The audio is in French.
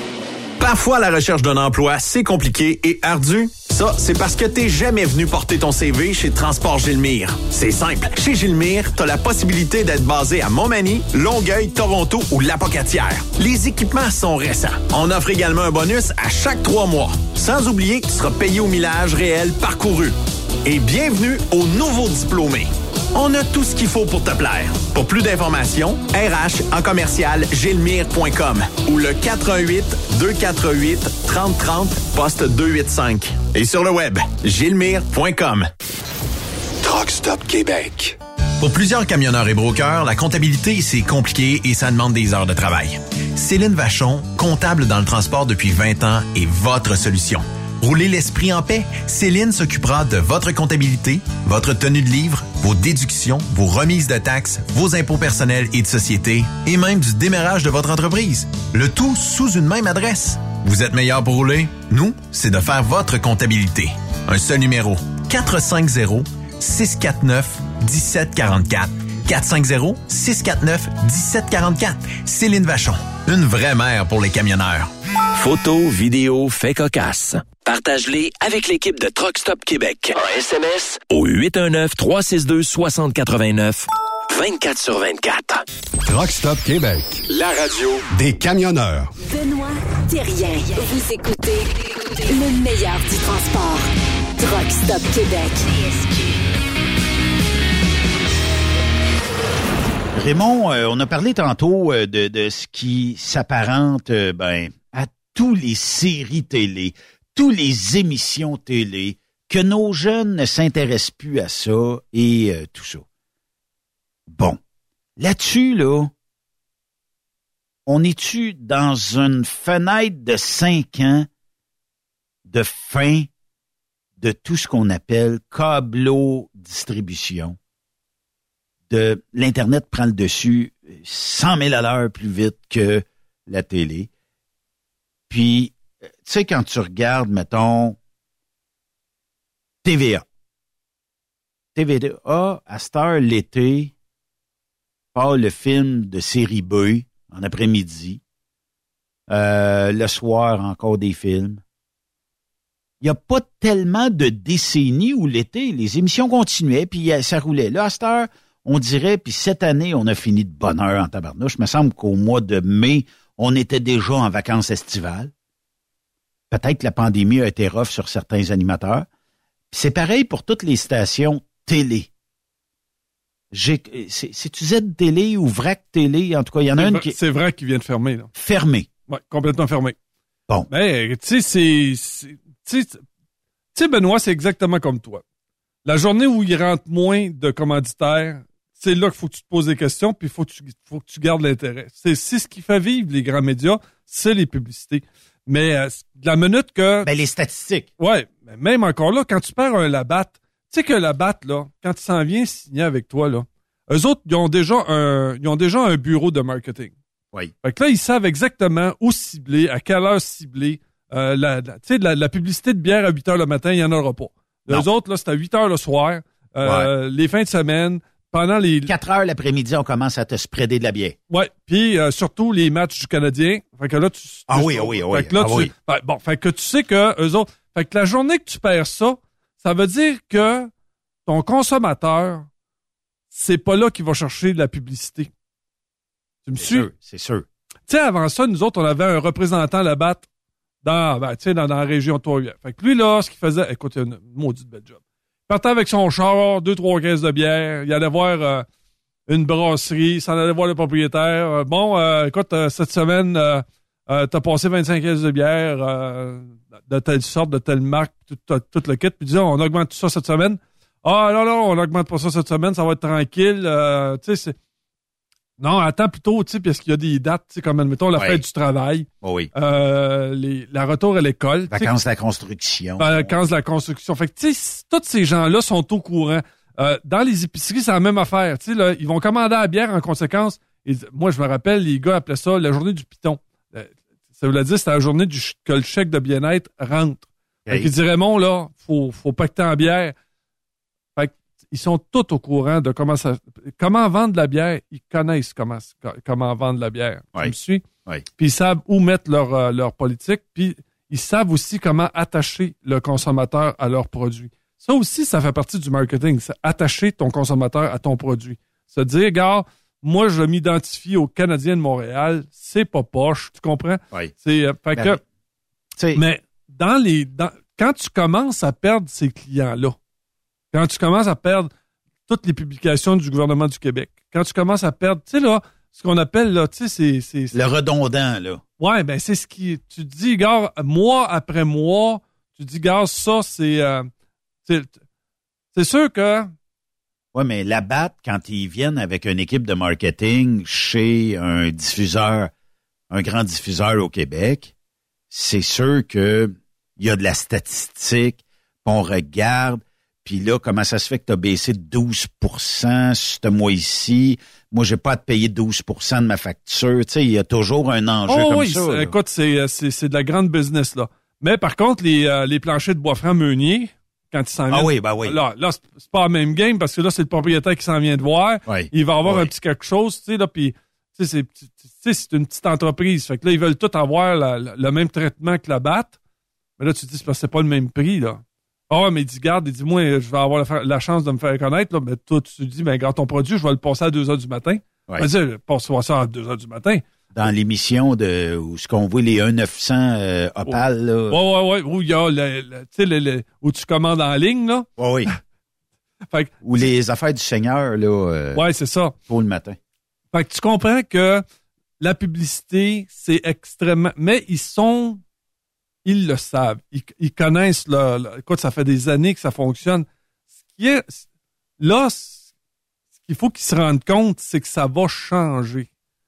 Parfois, la recherche d'un emploi, c'est compliqué et ardu. Ça, c'est parce que t'es jamais venu porter ton CV chez Transport Gilmire. C'est simple. Chez Gilmire, t'as la possibilité d'être basé à Montmagny, Longueuil, Toronto ou Lapocatière. Les équipements sont récents. On offre également un bonus à chaque trois mois. Sans oublier que tu seras payé au millage réel parcouru. Et bienvenue aux nouveaux diplômés. On a tout ce qu'il faut pour te plaire. Pour plus d'informations, RH en commercial gilmire.com ou le 418 248 3030 poste 285. Et sur le web, gilmire.com. Truck Stop Québec. Pour plusieurs camionneurs et brokers, la comptabilité, c'est compliqué et ça demande des heures de travail. Céline Vachon, comptable dans le transport depuis 20 ans, est votre solution. Roulez l'esprit en paix. Céline s'occupera de votre comptabilité, votre tenue de livre, vos déductions, vos remises de taxes, vos impôts personnels et de société, et même du démarrage de votre entreprise. Le tout sous une même adresse. Vous êtes meilleur pour rouler? Nous, c'est de faire votre comptabilité. Un seul numéro. 450 649 1744. 450 649 1744. Céline Vachon. Une vraie mère pour les camionneurs. Photos, vidéos, faits cocasse. Partage-les avec l'équipe de Truck Stop Québec. En SMS au 819-362-6089. 24 sur 24. Truck Stop Québec, la radio des camionneurs. Benoît Thérien. Vous écoutez le meilleur du transport. Truck Stop Québec. Raymond, euh, on a parlé tantôt euh, de, de ce qui s'apparente euh, ben, à tous les séries télé, tous les émissions télé, que nos jeunes ne s'intéressent plus à ça et euh, tout ça. Bon, là-dessus, là, on est-tu dans une fenêtre de cinq ans de fin de tout ce qu'on appelle câblo-distribution? de l'Internet prend le dessus 100 000 à l'heure plus vite que la télé. Puis, tu sais, quand tu regardes, mettons, TVA. TVA, à cette heure, l'été, part le film de série B en après-midi. Euh, le soir, encore des films. Il n'y a pas tellement de décennies où l'été, les émissions continuaient, puis ça roulait. Là, à cette heure, on dirait, puis cette année, on a fini de bonheur en tabarnouche. Il me semble qu'au mois de mai, on était déjà en vacances estivales. Peut-être que la pandémie a été rough sur certains animateurs. C'est pareil pour toutes les stations télé. C'est, c'est-tu Z Télé ou VRAC Télé? En tout cas, il y en a une qui est C'est vrai qu'il vient de fermer, là. fermée. Ouais, complètement fermé. Bon. Mais, tu sais, c'est, tu tu sais, Benoît, c'est exactement comme toi. La journée où il rentre moins de commanditaires, c'est là qu'il faut que tu te poses des questions, puis il faut, que tu- faut que tu gardes l'intérêt. C'est, ce qui fait vivre les grands médias, c'est les publicités. Mais euh, de la minute que... Ben, les statistiques. Ouais, mais même encore là, quand tu perds un Labatt, tu sais que Labatt, là, quand il s'en vient signer avec toi, là, eux autres, ils ont déjà un, ils ont déjà un bureau de marketing. Oui. Fait que là, ils savent exactement où cibler, à quelle heure cibler. Euh, la, la- tu sais, la, la publicité de bière à 8 heures le matin, il n'y en aura pas. Les autres, là, c'est à 8 heures le soir, euh, les fins de semaine, pendant les... 4 heures l'après-midi, on commence à te spreader de la bière. Ouais, puis euh, surtout les matchs du Canadien. Fait que là, tu... Ah tu- oui, ah oui, ah oui, Fait que là, ah tu- oui. fait- bon, fait que tu sais que eux autres... Fait que la journée que tu perds ça, ça veut dire que ton consommateur, c'est pas là qu'il va chercher de la publicité. Tu me C'est suis? sûr, c'est sûr. Tu sais, avant ça, nous autres, on avait un représentant là-bas dans, ben, tu sais, dans, dans la région de. Fait que lui, là, ce qu'il faisait, écoute, il a une maudite belle job. Partait avec son char, deux, trois caisses de bière, il allait voir euh, une brasserie, s'en allait voir le propriétaire. Euh, bon, euh, écoute, cette semaine, t'as passé 25 caisses de bière de telle sorte, de telle marque, tout, le kit. Puis disons, on augmente tout ça cette semaine. Ah non, non, on n'augmente pas ça cette semaine, ça va être tranquille. Tu sais. Non, attends plutôt, tu sais, parce qu'il y a des dates, tu sais, comme, admettons, la Ouais. fête du travail, Oh oui. euh, les, la retour à l'école. Vacances de la construction. Vacances de la construction. Fait que, tu sais, tous ces gens-là sont au courant. Euh, dans les épiceries, c'est la même affaire. Tu sais, là, ils vont commander la bière en conséquence. Et moi, je me rappelle, les gars appelaient ça la journée du piton. Euh, ça voulait dire c'était la journée du ch- que le chèque de bien-être rentre. Fait qu'ils diraient, Raymond, là, faut, faut pacter en bière. Ils sont tous au courant de comment ça, comment vendre la bière. Ils connaissent comment, comment vendre la bière. Tu Oui. me suis? Oui. Puis ils savent où mettre leur, euh, leur politique. Puis ils savent aussi comment attacher le consommateur à leur produit. Ça aussi, ça fait partie du marketing. C'est attacher ton consommateur à ton produit. Se dire, gars, moi, je m'identifie au Canadien de Montréal. C'est pas poche. Tu comprends? Oui. C'est, euh, fait Ben, que, tu mais dans les, dans, quand tu commences à perdre ces clients-là, quand tu commences à perdre toutes les publications du gouvernement du Québec, quand tu commences à perdre, tu sais, là, ce qu'on appelle, là, tu sais, c'est, le redondant, là. Ouais, ben c'est ce qui. Tu te dis, gars, mois après mois, tu te dis, gars, ça, c'est. euh, c'est c'est sûr que. Oui, mais la BAT, quand ils viennent avec une équipe de marketing chez un diffuseur, un grand diffuseur au Québec, c'est sûr que il y a de la statistique, on regarde, puis là, comment ça se fait que tu as baissé de 12 ce mois-ci? Moi, j'ai pas à te payer 12% de ma facture. Tu sais, il y a toujours un enjeu Oh comme oui, ça. là. écoute, c'est, euh, c'est, c'est de la grande business, là. Mais par contre, les, euh, les planchers de bois franc meunier, quand ils s'en Ah viennent. oui, ben oui. Là, là c'est pas la même game parce que là, c'est le propriétaire qui s'en vient de voir. Oui. Il va avoir Oui. un petit quelque chose, tu sais, là, puis. Tu sais, c'est, tu sais, c'est une petite entreprise. Fait que là, ils veulent tout avoir la- la- le même traitement que la BAT. Mais là, tu te dis, c'est parce que c'est pas le même prix, là. Ah, ouais, mais il dit, garde, il dit, moi, je vais avoir la, la chance de me faire connaître, là. Mais toi, tu te dis, ben, garde ton produit, je vais le passer à 2 heures du matin. Ouais. Vas-y, passe ça à 2 heures du matin. Dans l'émission de où ce qu'on voit les 1-900 euh, Opal, là. Ouais, ouais, ouais. Où y a, le- le- où tu commandes en ligne, là. Ouais, oui. Fait que, Ou les affaires du Seigneur, là, euh, ouais, c'est ça. pour le matin. Fait que tu comprends que la publicité, c'est extrêmement. Mais ils sont. Ils le savent. Ils, ils connaissent le, le- Écoute, ça fait des années que ça fonctionne. Ce qui est. Là, ce qu'il faut qu'ils se rendent compte, c'est que ça va changer.